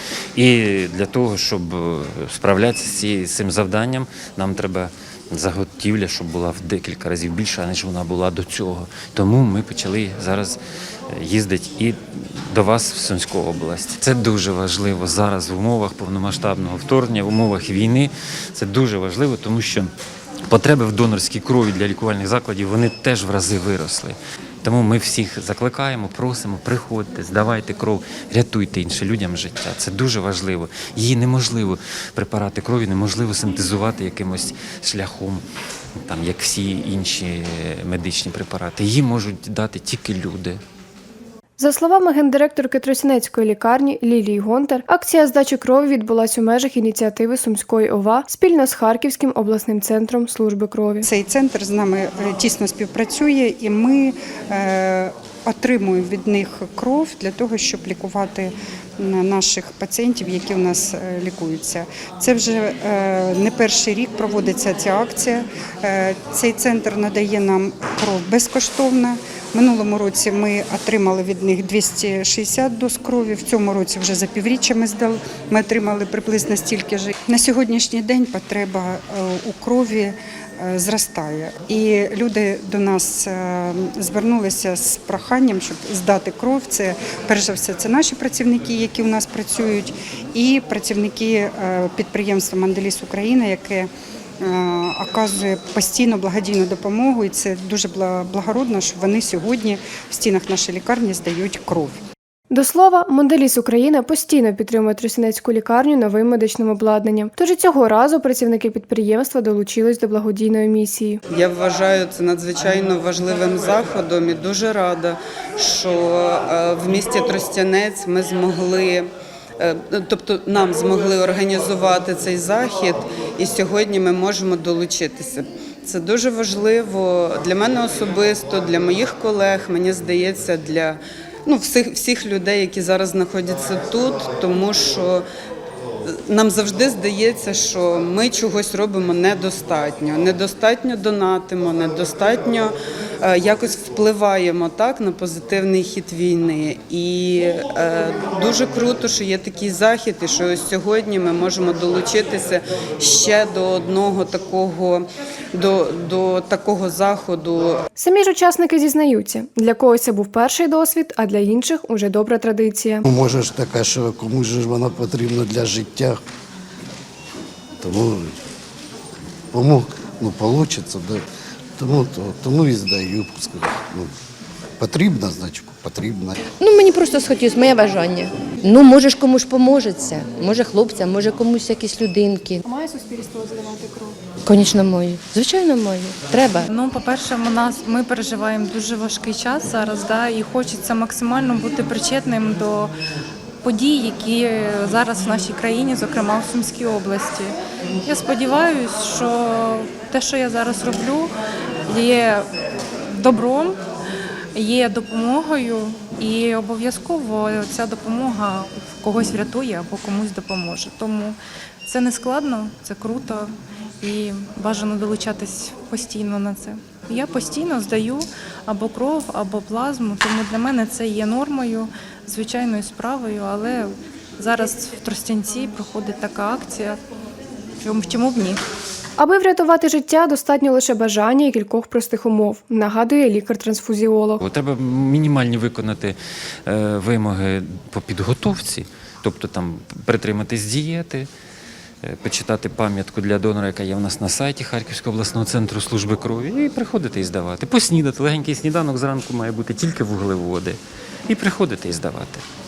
І для того, щоб е, справлятися з цим завданням, нам треба заготівля, щоб була в декілька разів більша, ніж вона була до цього. Тому ми почали зараз е, їздити і до вас в Сумську область. Це дуже важливо зараз в умовах повномасштабного вторгнення, в умовах війни. Це дуже важливо, тому що потреби в донорській крові для лікувальних закладів вони теж в рази виросли. Тому ми всіх закликаємо, просимо, приходьте, здавайте кров, рятуйте іншим людям життя. Це дуже важливо. Її неможливо препарати крові, неможливо синтезувати якимось шляхом, там як всі інші е, медичні препарати. Її можуть дати тільки люди. За словами гендиректорки Тростянецької лікарні Лілії Гонтар, акція здачі крові відбулась у межах ініціативи Сумської ОВА спільно з Харківським обласним центром служби крові. Цей центр з нами е, тісно співпрацює, і ми е, отримуємо від них кров для того, щоб лікувати наших пацієнтів, які у нас е, лікуються. Це вже не перший рік проводиться ця акція. Цей центр надає нам кров безкоштовно. Минулому році ми отримали від них 260 доз крові. В цьому році вже за півріччя ми здали. Ми отримали приблизно стільки ж. На сьогоднішній день потреба е, у крові е, зростає. І люди до нас е, звернулися з проханням, щоб здати кров. Це перш за все, це наші працівники, які у нас працюють, і працівники підприємства Манделіс Україна, яке оказує постійно благодійну допомогу, і це дуже бла- благородно, що вони сьогодні в стінах нашої лікарні здають кров. До слова, Монделіс Україна постійно підтримує Тростянецьку лікарню новим медичним обладнанням. Тож і цього разу працівники підприємства долучились до благодійної місії. Я вважаю це надзвичайно важливим заходом і дуже рада, що е, в місті Тростянець ми змогли. Е, Тобто нам змогли організувати цей захід, і сьогодні ми можемо долучитися. Це дуже важливо для мене особисто, для моїх колег. Мені здається, для ну всіх всіх людей, які зараз знаходяться тут, тому що нам завжди здається, що ми чогось робимо недостатньо. Недостатньо донатимо, недостатньо якось впливаємо так на позитивний хід війни. І е, дуже круто, що є такий захід, і що ось сьогодні ми можемо долучитися ще до одного такого, до, до такого заходу Самі ж учасники зізнаються, для когось це був перший досвід, а для інших уже добра традиція. Ну, Може ж таке, що комусь ж вона потрібна для життя. Тому, тому ну, вийде, да. Тому, то, тому і здаю. пускай. Ну, потрібна, значить, потрібна. Ну, мені просто схотілося, моє бажання. Ну, може ж комусь поможеться, може хлопцям, може комусь якісь людинки. Має суспільство здавати кров? Звісно, мої. Звичайно, мої. Треба. Ну, по-перше, у нас ми переживаємо дуже важкий час зараз, да, і хочеться максимально бути причетним до подій, які зараз в нашій країні, зокрема в Сумській області. Я сподіваюся, що те, що я зараз роблю, є добром, є допомогою, і обов'язково ця допомога когось врятує або комусь допоможе. Тому це не складно, це круто і бажано долучатись постійно на це. Я постійно здаю або кров, або плазму, тому для мене це є нормою, звичайною справою, але зараз в Тростянці проходить така акція. Чому, б ні? Аби врятувати життя, достатньо лише бажання і кількох простих умов, нагадує лікар-трансфузіолог. Треба мінімальні виконати е, вимоги по підготовці, тобто там притриматись дієти, е, почитати пам'ятку для донора, яка є в нас на сайті Харківського обласного центру служби крові, і приходити і здавати. Поснідати. Легенький сніданок зранку має бути тільки вуглеводи. І приходити і здавати.